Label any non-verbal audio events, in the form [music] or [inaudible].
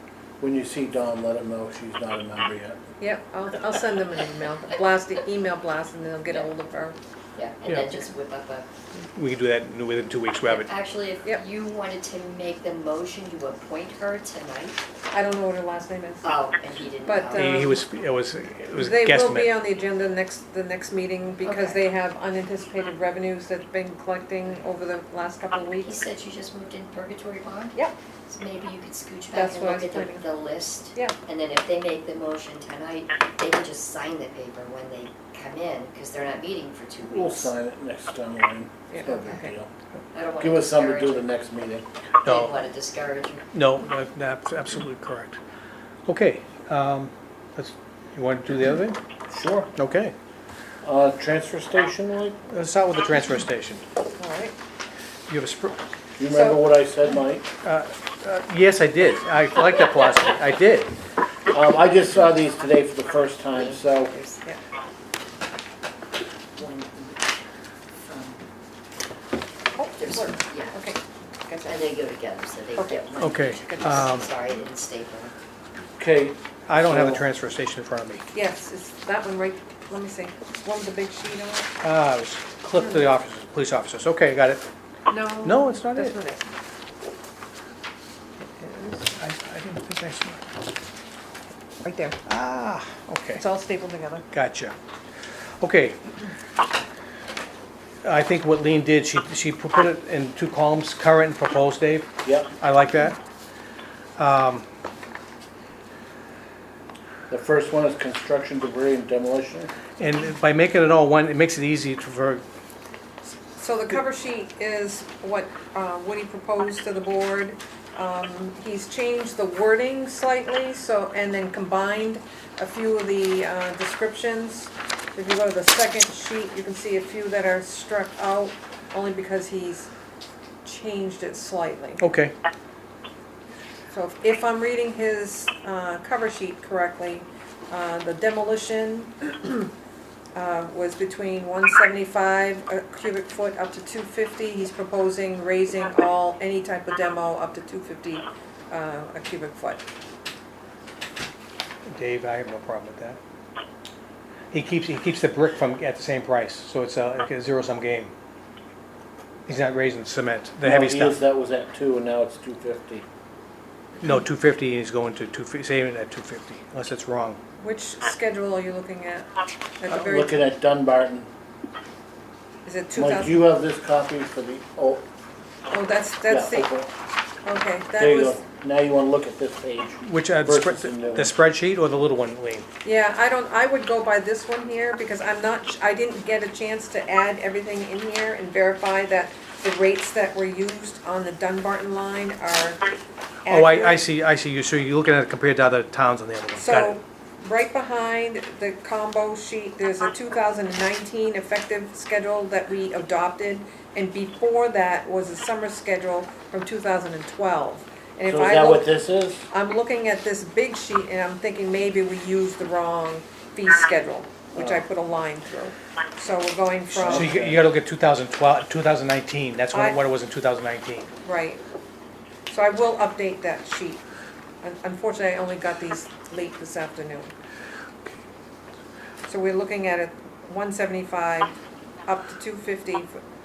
When you see Dawn, let him know she's not a member yet. yeah, I'll, I'll send them an email, blast, the email blast, and then they'll get ahold of her. yeah, and Yeah. then just whip up a We can do that in- within two weeks, we have it. Actually, if Yep. you wanted to make the motion, you appoint her tonight. I don't know what her last name is. Oh, and he didn't But, know. uh, He he was, it was, it was They will be guesstimate. on the agenda next, the next meeting, because Okay. they have unanticipated revenues that's been collecting over the last couple of He weeks. said you just moved in purgatory bond? Yep. So maybe you could scooch back That's and what I look was at the, planning. the list. Yeah. And then if they make the motion tonight, they can just sign the paper when they come in, because they're not meeting for two We'll weeks. sign it next time, Elaine. It's no Yeah, big okay. deal. I don't Give wanna us something to discourage do the you. next meeting. Didn't No, wanna discourage you. no, no, that's absolutely correct. Okay, um, let's, you want to do the other thing? Sure. Okay, Uh, transfer station, Elaine? let's start with the transfer station. All right, You have a, spr- uh, You remember So- what I said, Mike? yes, I did. I like that philosophy. I did. Um, I just saw these today for the first time, so There's yeah. one from, Oh, there's, work. yeah, Okay. and Gotcha. they go together, so they Okay. get one. Okay, um, Sorry, I didn't staple it. okay. I don't have the transfer station in front of me. Yes, it's that one right, let me see, one with the big sheet on it? Ah, it was clipped to the officers, police officers. Okay, got it. No. No, it's not That's it. not it. I, I didn't think I saw it. Right there. Ah, okay, It's all stapled together. gotcha. Okay. I think what Lean did, she, she put it in two columns, current and proposed, Dave. Yep, I like that. the first one is construction debris and demolition. And by making it all one, it makes it easy to- for, So the cover sheet is what uh, Woody proposed to the board. Um, He's changed the wording slightly, so, and then combined a few of the uh, descriptions. If you go to the second sheet, you can see a few that are struck out, only because he's changed it slightly. okay, So if- if I'm reading his uh, cover sheet correctly, uh, the demolition [clears throat] uh, was between 175 a cubic foot up to 250. He's proposing raising all, any type of demo up to 250 uh, a cubic foot. Dave, I have no problem with that. He keeps, he keeps the brick from, at the same price, so it's a like a zero-sum game. He's not raising cement, the heavy No, he is- stuff. That was at two and now it's two fifty. No, two fifty is going to two, fi- saving it at two fifty, unless it's wrong. Which schedule are you looking at? At the very, Looking at Dunbarton. is it Mike, 2000? you have this copy for the, oh, Oh, that's, yeah, that's the, okay. okay, There that you was, go. Now you wanna look at this page. Which, uh, the Versus spread- the new the one. spreadsheet or the little one, Lean? yeah, I don't, I would go by this one here because I'm not, I didn't get a chance to add everything in here and verify that the rates that were used on the Dunbarton line are Oh, I, I accurate. see, I see, you, so you're looking at it compared to other towns on the other one, got So, it. right behind the combo sheet, there's a two thousand and nineteen effective schedule that we adopted, and before that was a summer schedule from two thousand and twelve. And if So is I that look, what this is? I'm looking at this big sheet and I'm thinking maybe we used the wrong fee schedule, which I put a line through. So we're going So from, you, you gotta look at 2012, 2019, that's what, I- what it was in 2019. right. So I will update that sheet. Un- Unfortunately, I only got these late this afternoon. So we're looking at it one seventy-five up to two fifty,